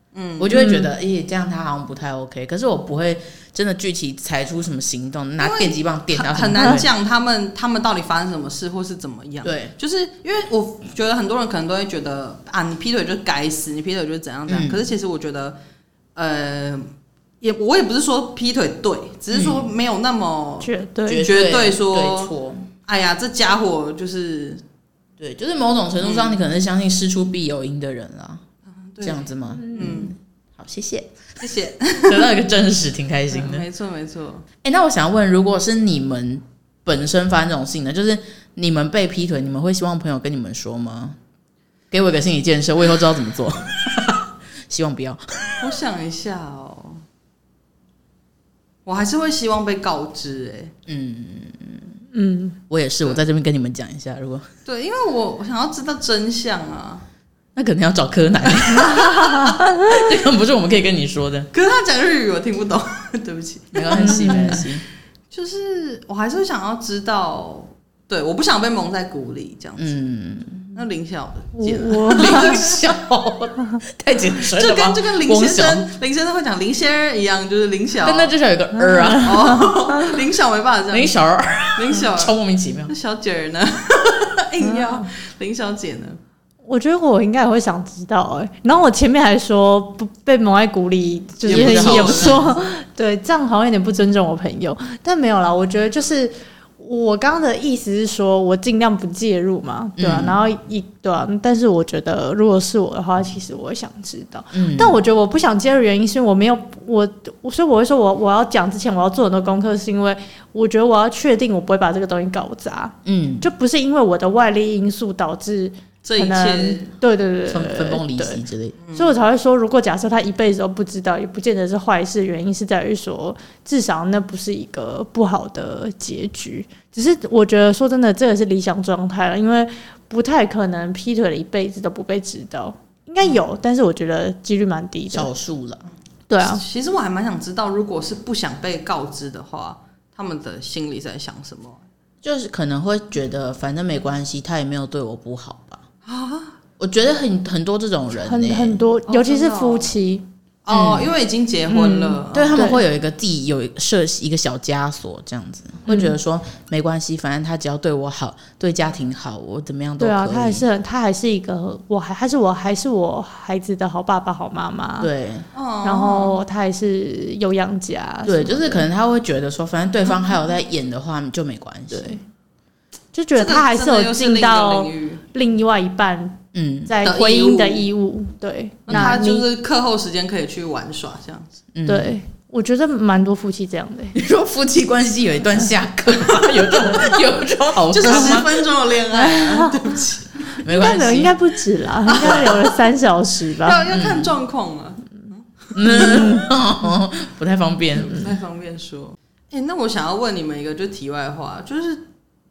嗯，我就会觉得，哎、这样他好像不太 OK。可是我不会真的具体采出什么行动，拿电击棒电他很什么很之类的难。讲他们他们到底发生什么事或是怎么样。对，就是因为我觉得很多人可能都会觉得啊，你劈腿就该死，你劈腿就怎样怎样。嗯可是其实我觉得，呃，也我也不是说劈腿对，只是说没有那么，绝对绝对对说对错。哎呀，这家伙就是对，就是某种程度嗯上，你可能是相信事出必有因的人啦，这对，样子吗？嗯，好，谢谢，谢谢，得到一个证实，挺开心嗯的。没错没错。哎、那我想问，如果是你们本身发生这种事情呢，就是你们被劈腿，你们会希望朋友跟你们说吗？给我一个心理建设，我以后知道怎么做。 希望不要。我想一下哦，我还是会希望被告知、欸，嗯，我也是，我在这边跟你们讲一下，如果对，因为我我想要知道真相啊。那可能要找柯南， 这个不是我们可以跟你说的，嗯可是他讲日语我听不懂， 对不起。没关系，没关系。就是我还是会想要知道，对，我不想被蒙在鼓里这样子。嗯，那林晓的我姐了，我 林笑太谨慎就了吧跟？就跟林先生、林先生会讲林先生一样，就是林晓。但那至少有个儿啊，哦，林晓没办法这林样，小儿林晓超莫名其妙。那小姐儿呢？ 硬要嗯林小姐呢？我觉得我应该也会想知道哎、然后我前面还说不被蒙在鼓里，就是也不是好也不事错， 对，这样好像有点不尊重我朋友。但没有啦，我觉得就是我刚刚的意思是说我尽量不介入嘛，对嗯啊，然后一对啊，但是我觉得如果是我的话，其实我会想知道，嗯，但我觉得我不想介入的原因是因为我没有我，我所以我会说我我要讲之前我要做很多功课，是因为我觉得我要确定我不会把这个东西搞砸，嗯，就不是因为我的外力因素导致。这一可能切对对对对分分崩离对析之类的。所以我才会说，如果假设他一辈子都不知道，也不见得是坏事。原因是在于说，至少那不是一个不好的结局。只是我觉得说真的，这个是理想状态了，因为不太可能劈腿了一辈子都不被知道。应该有，但是我觉得几率蛮低的。少数了，嗯对啊，其实我还蛮想知道，如果是不想被告知的话，他们的心里在想什么？就是可能会觉得反正没关系，他也没有对我不好吧？啊，我觉得很很多这种人欸很呢、很多，尤其是夫妻，哦，因为已经结婚了，对他们嗯对会有一个自己有设一个小枷锁，这样子会嗯觉得说没关系，反正他只要对我好，对家庭好，我怎么样都对可以。啊，他还是很他还是一个，我还还是我还是我孩子的好爸爸、好妈妈。，对哦然后他还是有养家。对，就是可能他会觉得说，反正对方还有在演的话就没关系对。就觉得这个他还真的有又尽另一个到领域另外一半嗯在的婚义姻的务义务。对，那他那就你是课后时间可以去玩耍这样子。嗯，。对，我觉得蛮多夫妻这样的欸、 你说夫妻关系有一段下课吗？有这种有这种好就事是十哦吗？分钟的恋爱、啊，对不起，没应该关没有，系，应该不止啦，应该有了三小时吧。要啊要看状况啊，嗯， 不太方便。不太方便说。哎、那我想要问你们一个，就题外话，就是